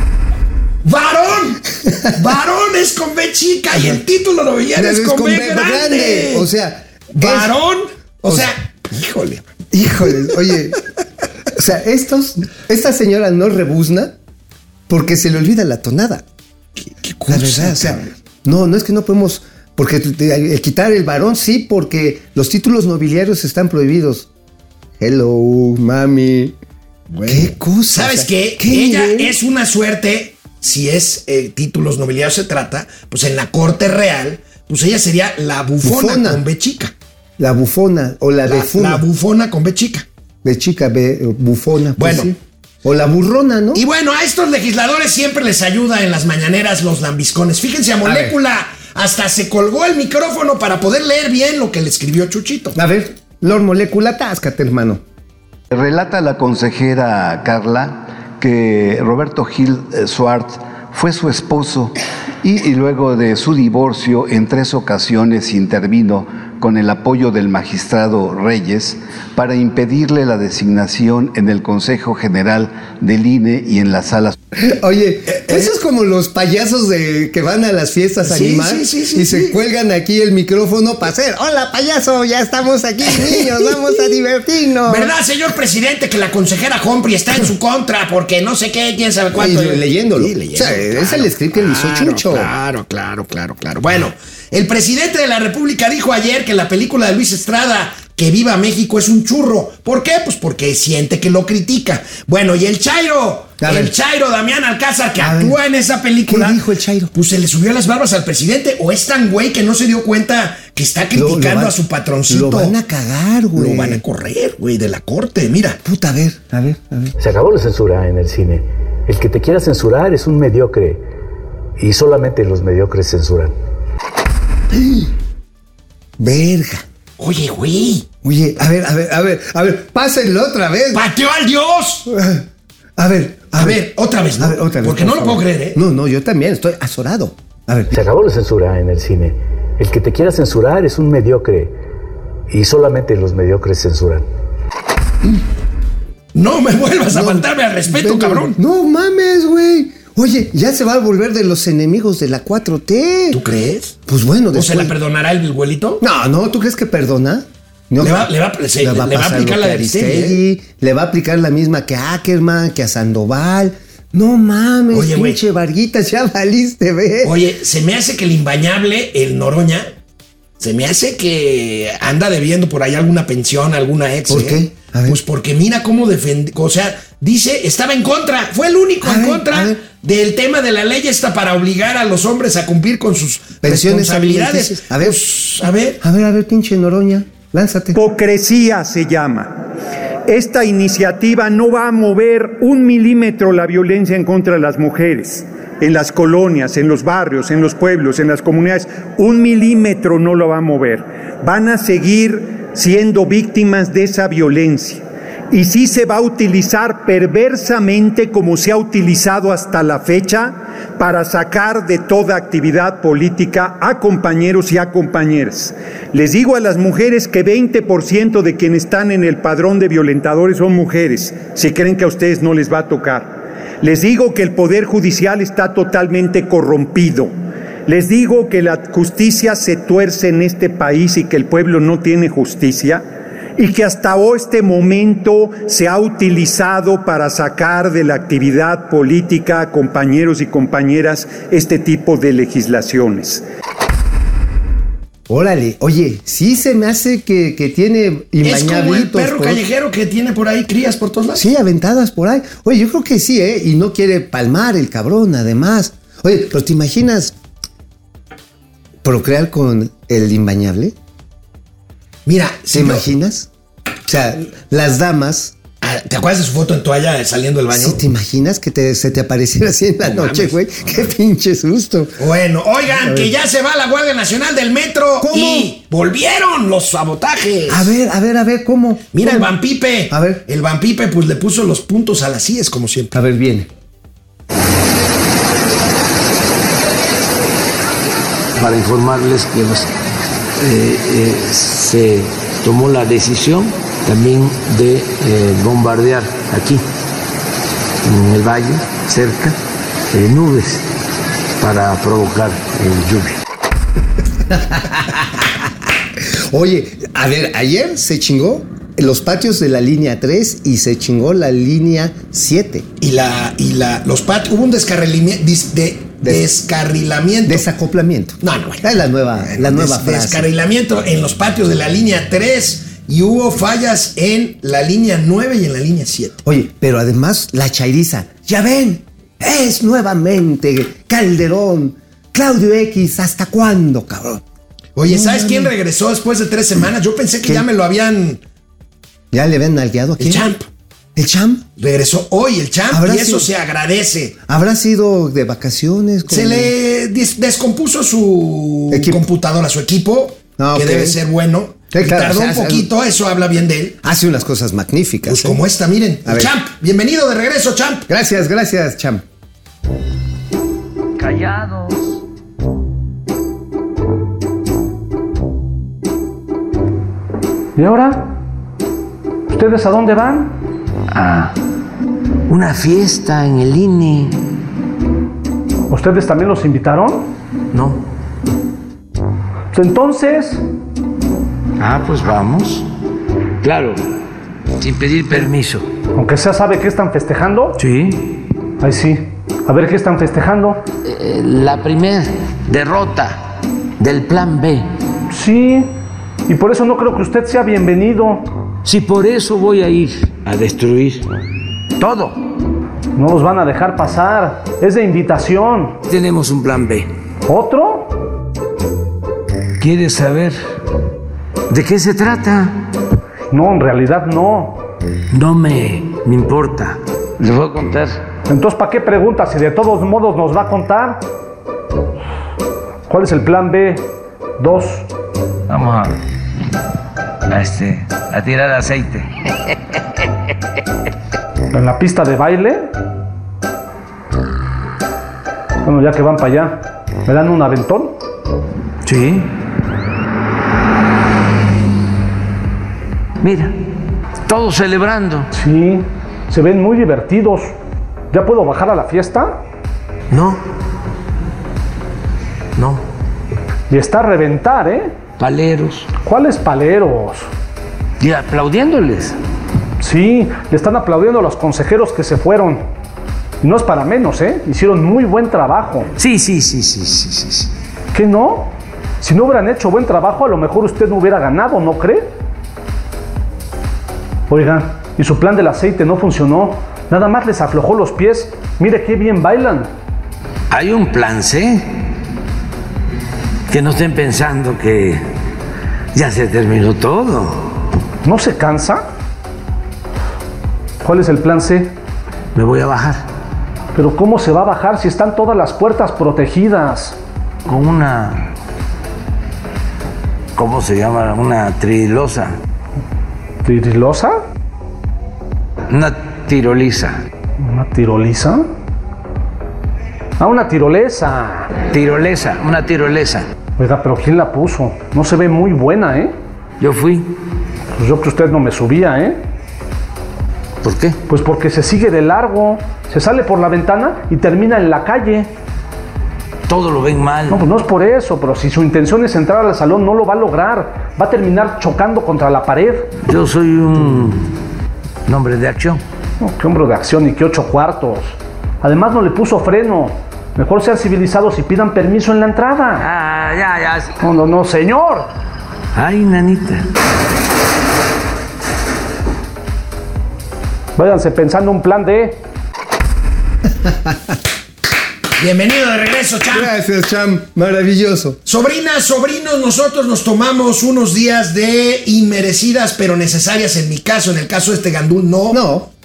¡Varón! ¡Varón es con B chica y el título nobiliario es con, con B B grande. grande. O sea, ¡Varón! O, o sea, híjole. Híjole, oye. O sea, estos, esta señora no rebuzna porque se le olvida la tonada. ¿Qué La cosa, verdad, o sea, no, no es que no podemos. Porque el quitar el varón, sí, porque los títulos nobiliarios están prohibidos. Hello, mami. ¿Qué cosa? ¿Sabes O sea, qué? Ella es una suerte, si es eh, títulos nobiliarios se trata, pues en la corte real, pues ella sería la bufona, Bufona. con B chica. La bufona o la, La, befuna. la bufona con B chica. de chica be- bufona. pues Bueno. sí. O la burrona, ¿no? Y bueno, a estos legisladores siempre les ayuda en las mañaneras los lambiscones. Fíjense, a Molécula hasta se colgó el micrófono para poder leer bien lo que le escribió Chuchito. A ver, Lord Molécula, táscate, hermano. Relata la consejera Carla que Roberto Gil eh, Suart fue su esposo y, y luego de su divorcio en tres ocasiones intervino con el apoyo del magistrado Reyes para impedirle la designación en el Consejo General del INE y en las salas. Oye, eso es como los payasos de que van a las fiestas a Eh, Sí, animar sí, sí, sí, y se cuelgan aquí el micrófono para hacer, hola payaso, ya estamos aquí niños, vamos a divertirnos. ¿Verdad, señor presidente, que la consejera Humphrey está en su contra porque no sé qué, quién sabe cuánto? Y leyéndolo. Sí, leyéndolo, O sea, es el script que le hizo claro, Chucho. Claro, claro, claro, claro. Bueno, el presidente de la República dijo ayer que la película de Luis Estrada, Que Viva México, es un churro. ¿Por qué? Pues porque siente que lo critica. Bueno, y el Chairo, A el ver. Chairo Damián Alcázar, que A actúa ver. en esa película. ¿Qué dijo el Chairo? Pues se le subió las barbas al presidente. O es tan güey que no se dio cuenta que está Lo- lo criticando van- a su patroncito. Lo van a cagar, güey. Lo van a correr, güey, de la corte. Mira. Puta, a ver, a ver, a ver. Se acabó la censura en el cine. El que te quiera censurar es un mediocre. Y solamente los mediocres censuran. Verga. Oye, güey. Oye, a ver, a ver, a ver, a ver, pásenlo otra vez. ¡Pateó al Dios! A ver, A ver, otra vez, ¿no? A ver, otra vez. Porque por no lo puedo creer, ¿eh? No, no, yo también estoy azorado. A ver. Se acabó la censura en el cine. El que te quiera censurar es un mediocre. Y solamente los mediocres censuran. No me vuelvas a faltarme al respeto, cabrón. No mames, güey. Oye, ya se va a volver de los enemigos de la 4T. ¿Tú crees? Pues bueno, ¿O se después... la perdonará el abuelito? No, no, ¿tú crees que perdona? No, Le va- le va- se- le va a aplicar la de Aristegui, ¿eh? Le va a aplicar la misma que a Ackerman, que a Sandoval. No mames, Oye, pinche Varguitas, ya valiste, ve. Oye, se me hace que el imbañable, el Noroña, se me hace que anda debiendo por ahí alguna pensión, alguna ex. ¿Por ¿eh? qué? A ver. Pues porque mira cómo defendió, o sea, dice, estaba en contra, fue el único A en ver, contra del tema de la ley esta para obligar a los hombres a cumplir con sus Pensiones responsabilidades. A ver. Pues, a ver. A ver, a ver, pinche Noroña, lánzate. Hipocresía se llama. Esta iniciativa no va a mover un milímetro la violencia en contra de las mujeres. En las colonias, en los barrios, en los pueblos, en las comunidades, un milímetro no lo va a mover. Van a seguir siendo víctimas de esa violencia. Y sí se va a utilizar perversamente como se ha utilizado hasta la fecha para sacar de toda actividad política a compañeros y a compañeras. Les digo a las mujeres que 20% de quienes están en el padrón de violentadores son mujeres, si creen que a ustedes no les va a tocar. Les digo que el Poder Judicial está totalmente corrompido. Les digo que la justicia se tuerce en este país y que el pueblo no tiene justicia y que hasta este momento se ha utilizado para sacar de la actividad política compañeros y compañeras este tipo de legislaciones. Órale, oye, sí se me hace que, que tiene Es como el perro por- callejero que tiene por ahí crías por todos lados. Sí, aventadas por ahí. Oye, yo creo que sí, ¿eh? Y no quiere palmar el cabrón, además. Oye, pero ¿te imaginas procrear con el imbañable? Mira, ¿Te si imaginas? O sea, las damas. Ah, ¿Te acuerdas de su foto en toalla saliendo del baño? ¿Sí te imaginas que te- se te apareciera así en la No noche, güey? Qué pinche susto. Bueno, oigan, que ya se va la Guardia Nacional del Metro ¿Cómo? y volvieron los sabotajes. A ver, a ver, a ver, ¿cómo? Mira el ¿Cómo? Vampipe. A ver. El Vampipe, pues le puso los puntos a las IES, como siempre. A ver, viene. para informarles que pues, eh, eh, se tomó la decisión también de eh, bombardear aquí, en el valle, cerca, eh, nubes para provocar eh, lluvia. Oye, a ver, ayer se chingó los patios de la línea 3 y se chingó la línea 7. Y la, y la, los pat hubo un descarrilamiento, de, descarrilamiento. Desacoplamiento. no, no, bueno. Es la nueva, la nueva Des- frase. Descarrilamiento en los patios de la línea 3 y hubo fallas en la línea 9 y en la línea 7. Oye, pero además la chairiza, ya ven, es nuevamente Calderón, Claudio X, ¿hasta cuándo, cabrón? Oye, ¿sabes quién regresó después de tres semanas? Yo pensé que ya me lo habían. ¿Ya le habían nalgueado aquí? El champ. ¿El champ? Regresó hoy el champ y eso sido- se agradece. ¿Habrá sido de vacaciones? con- Se le des- descompuso su Equipo. computadora, su equipo, Ah, que debe ser bueno. Claro, tardó o sea, un hace- poquito, eso habla bien de él. Hace unas cosas magníficas. Pues ¿eh? como esta, miren. A El ver. champ, bienvenido de regreso, champ. Gracias, gracias, champ. Callados. ¿Y ahora? ¿Ustedes a dónde van? A una fiesta en el INE. ¿Ustedes también los invitaron? No. Pues entonces, Ah, pues vamos. Claro, sin pedir permiso. aunque sea sabe qué están festejando. Sí. Ay, sí. A ver qué están festejando. Eh, la primera derrota del plan B. Sí. Y por eso no creo que usted sea bienvenido. Si por eso voy a ir a destruir todo. No los van a dejar pasar. Es de invitación. Tenemos un plan B. ¿Otro? ¿Quieres saber de qué se trata? No, en realidad no. No me, me importa. Le voy a contar. Entonces, ¿para qué pregunta si de todos modos nos va a contar? ¿Cuál es el plan B? Dos. Vamos a a, este, a tirar aceite. ¿En la pista de baile? Bueno, ya que van para allá, ¿me dan un aventón? Sí. Mira, todos celebrando. Sí, se ven muy divertidos. ¿Ya puedo bajar a la fiesta? No. No. Y está a reventar, ¿eh? Paleros. ¿Cuáles paleros? Y aplaudiéndoles. Sí, le están aplaudiendo a los consejeros que se fueron. Y no es para menos, ¿eh? Hicieron muy buen trabajo. Sí, sí, sí, sí, sí, sí. sí. ¿Qué no? Si no hubieran hecho buen trabajo, a lo mejor usted no hubiera ganado, ¿no cree? Oigan, y su plan del aceite no funcionó. Nada más les aflojó los pies. Mire qué bien bailan. Hay un plan C. Que no estén pensando que ya se terminó todo. ¿No se cansa? ¿Cuál es el plan C? Me voy a bajar. Pero ¿cómo se va a bajar si están todas las puertas protegidas? Con una... ¿Cómo se llama? Una trilosa. ¿Trilosa? Una tiroliza. ¿Una tiroliza? Ah, una tirolesa. Tirolesa, una tirolesa. Oiga, pero ¿quién la puso? No se ve muy buena, ¿eh? Yo fui. Pues yo que usted no me subía, ¿eh? ¿Por qué? Pues porque se sigue de largo. Se sale por la ventana y termina en la calle. Todo lo ven mal. No, pues no es por eso, pero si su intención es entrar al salón, no lo va a lograr. Va a terminar chocando contra la pared. Yo soy un hombre de acción. No, qué hombre de acción y qué ocho cuartos. Además no le puso freno. Mejor sean civilizados y pidan permiso en la entrada. Ah, ya, ya. No, no, no, señor. Ay, nanita. Váyanse pensando un plan de... Bienvenido de regreso, Cham. Gracias, Cham. Maravilloso. Sobrinas, sobrinos, nosotros nos tomamos unos días de inmerecidas pero necesarias en mi caso, en el caso de este gandul, no. No.